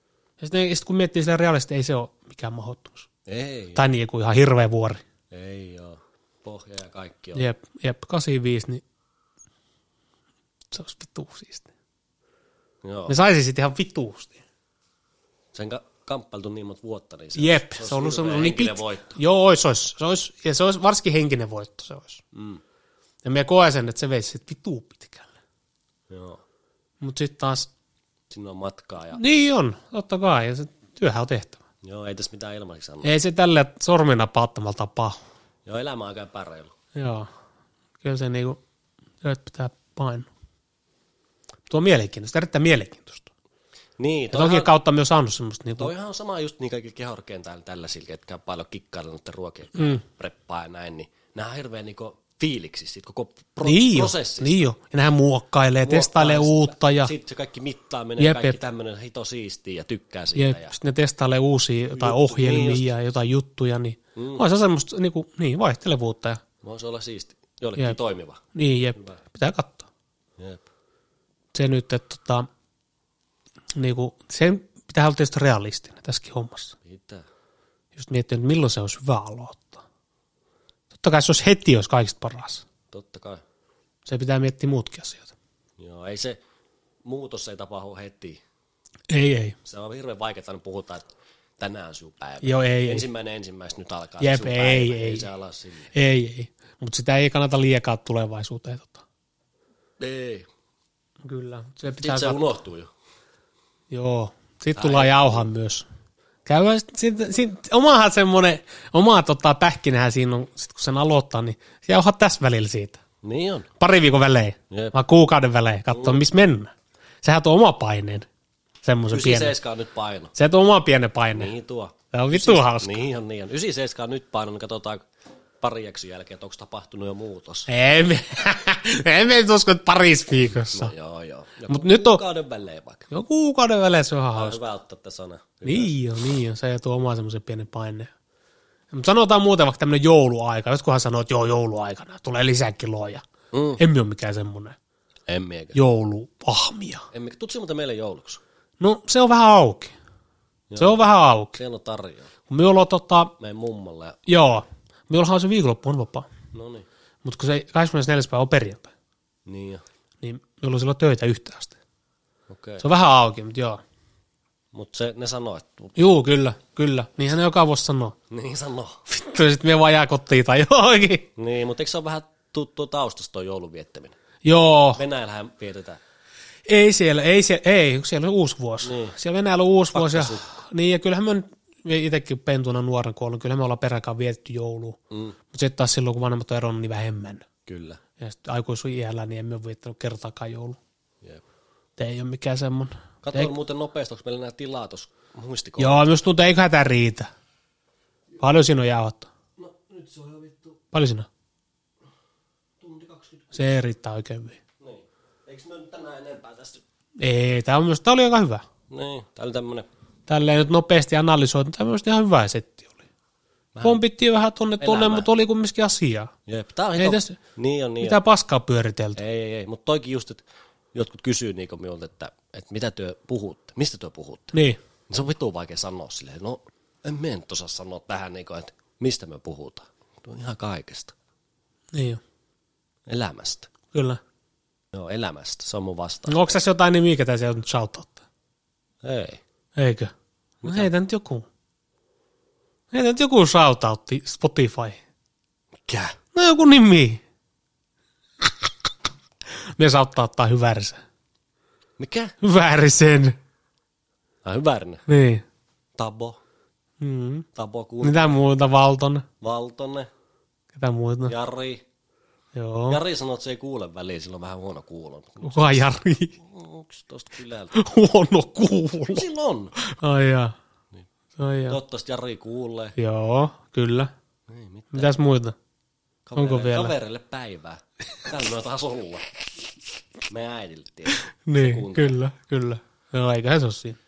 Ja sitten sit kun miettii sillä realistisesti, ei se ole mikään mahdottomuus. Ei, Tai niin kuin ihan hirveä vuori. ei joo. Pohja ja kaikki on. Jep, jep, 85, niin se olisi vittu siisti. Joo. Me saisi sitten ihan vituusti. Sen ka- kamppailtu niin monta vuotta, niin se Jep, olisi se on ollut hirveä semmoinen niin henkinen pit... voitto. Joo, ois, ois. Se olisi, ja se olisi varsinkin henkinen voitto se olisi. Mm. Ja me koen sen, että se veisi sit vituu pitkälle. Joo. Mutta sitten taas, Sinne on matkaa ja... niin on, totta kai, ja se työhän on tehtävä. Joo, ei tässä mitään ilmaiseksi sanoa. Ei se tälle sormina paattamalla tapahdu. Joo, elämä on aika epäreilu. Joo. Kyllä se niinku, työt pitää painaa. Tuo on mielenkiintoista, erittäin mielenkiintoista. Niin, Ja toki toihan, kautta myös saanut semmoista niinku, toihan on sama just niin kaikki kehorkentäillä tällaisilla, ketkä on paljon kikkailla noiden ruokien mm. preppaa ja näin, niin nämä on hirveän niinku fiiliksi siitä koko pro- niin jo, prosessista. niin jo. Ja nehän muokkailee, testailee Muokkaa uutta sitä. ja Sitten se kaikki mittaaminen ja Jep, kaikki jep. tämmöinen hito siistiä ja tykkää siitä. Jep, Ja, sitten ne testailee uusia jotain Juttu- ohjelmia niin just. ja jotain juttuja, niin mm. on se semmoista niin, kuin, niin vaihtelevuutta. Ja, voisi olla siisti. Jollekin Jep. toimiva. niin, jep, pitää katsoa. Jep. Se nyt, että tota, niin kuin, sen pitää olla tietysti realistinen tässäkin hommassa. Pitää. Just miettinyt, että milloin se olisi hyvä aloittaa. Totta kai se olisi heti, olisi kaikista paras. Totta kai. Se pitää miettiä muutkin asioita. Joo, ei se, muutos ei tapahdu heti. Ei, ei. Se on hirveän vaikeaa, kun puhutaan, että tänään on sun päivä. Joo, ei, ei. Ensimmäinen ensimmäistä nyt alkaa Jep, sun ei, päivä. ei, ei. ei. se ala sinne. Ei, ei. Mutta sitä ei kannata liekaa tulevaisuuteen. Tota. Ei. Kyllä. Se pitää Sitten se unohtuu jo. Joo, sit tullaan jauhan myös. Käydään sit, sit, sit, omahan semmonen, oma tota, pähkinähän siinä on, sit kun sen aloittaa, niin se jauhaa tässä välillä siitä. Niin on. Pari viikon välein, Jep. vai kuukauden välein, katsoa missä mennään. Sehän tuo oma paineen, semmoisen pienen. 97 on nyt paino. Se tuo oma pienen paineen. Niin. Niin tuo. Tämä on vittu hauska. Niin on, niin on. 97 on nyt paino, niin katsotaan pari jakson jälkeen, että onko tapahtunut jo muutos. Ei, me, ei me nyt usko, että parissa viikossa. No, joo, joo. Joku Mut nyt on- Kuukauden välein vaikka. Joo, kuukauden välein se on ihan On hauska. hyvä ottaa tämä sana. Niin jo, niin jo. Se tuo omaa semmoisen pienen paineen. Mutta sanotaan muuten vaikka tämmöinen jouluaika. Jotkuhan sanoo, että joo, jouluaikana tulee lisää kiloja. Mm. Emme ole mikään semmoinen En miekä. joulupahmia. Emme, tutsi muuten meille jouluksi. No se on vähän auki. Joo. Se on vähän auki. Siellä on tarjoa. Kun Minulla on tota, Meidän mummalle. ja- joo, minullahan on se viikonloppu on vapaa. No niin. Mutta kun se 24. päivä on perjantai, Niin jo. niin minulla on silloin töitä yhtä asti. Okei. Se on vähän auki, mutta joo. Mutta se, ne sanoo, että Juu, kyllä, kyllä. Niinhän ne joka vuosi sanoo. niin sanoo. Vittu, sitten me vaan jää kotiin tai johonkin. Niin, mutta eikö se ole vähän tuttu taustasta tuo joulun viettäminen? Joo, Venäjällähän vietetään. Ei siellä, ei siellä, ei, kun siellä on uusi vuosi. Niin. Siellä Venäjällä on uusi vuosi. Ja, niin, ja kyllähän me nyt- me itsekin pentuna nuoren kuollun, kyllä me ollaan peräkään vietetty joulua. Mm. Mutta sitten taas silloin, kun vanhemmat on eronnut, niin vähemmän. Kyllä. Ja sitten aikuisuiällä, niin emme ole viettänyt kertaakaan joulua. Jep. Tämä ei ole mikään semmoinen. Katsotaan muuten nopeasti, onko meillä nämä tilaa tuossa muistikolla. Joo, myös tuntuu, että eiköhän tämä riitä. Paljon siinä on jauhattu. No, nyt se on jo vittu Paljon siinä on? tunti 20. Se riittää oikein hyvin. Niin. Eikö me nyt tänään enempää tästä? Ei, tämä on myös, tämä oli aika hyvä. Niin, täällä on tämmönen. Tälleen nyt nopeasti analysoitu, tämä on myös ihan hyvä setti oli. Pompittiin vähän tonne tonne, Elämää. mutta oli kumminkin asiaa. Jep, tää on Ei hito- tässä- Niin on, niin Mitä paskaa pyöritelty? Ei, ei, ei. Mutta toikin just, että jotkut kysyy niinku minulta, että, että mitä työ puhutte, mistä työ puhutte. Niin. Niin Se on vittu vaikea sanoa silleen, no en mä nyt osaa sanoa tähän, niinku, että mistä me puhutaan. No ihan kaikesta. Niin jo. Elämästä. Kyllä. Joo, elämästä. Se on mun vastaus. No, onko tässä jotain nimiä, ketä sieltä nyt shoutouttaa? Ei. Eikö? No heitä nyt joku. Heitä nyt joku shoutoutti Spotify. Mikä? No joku nimi. Me saattaa ottaa hyvärisen. Mikä? Hyvärisen. Ah, hyvärinen. Niin. Tabo. Mm. Tabo Kun. Mitä muuta Valton? Valtonen. Ketä muuta? Ja. Jari. Joo. Ja. Jari sanoo, että se ei kuule väliin, sillä on vähän huono kuulo. Kuka Jari? Onks tosta kylältä? Huono kuulo. Sillä on. Ai jaa. Ai jaa. Toivottavasti Jari kuulee. Joo, kyllä. Ei mitään. Mitäs muuta? Kavereille, Onko vielä? Kavereille päivää. Tällä me taas olla. Me äidiltä tietysti. Niin, kyllä, kyllä. No eiköhän se ole siinä.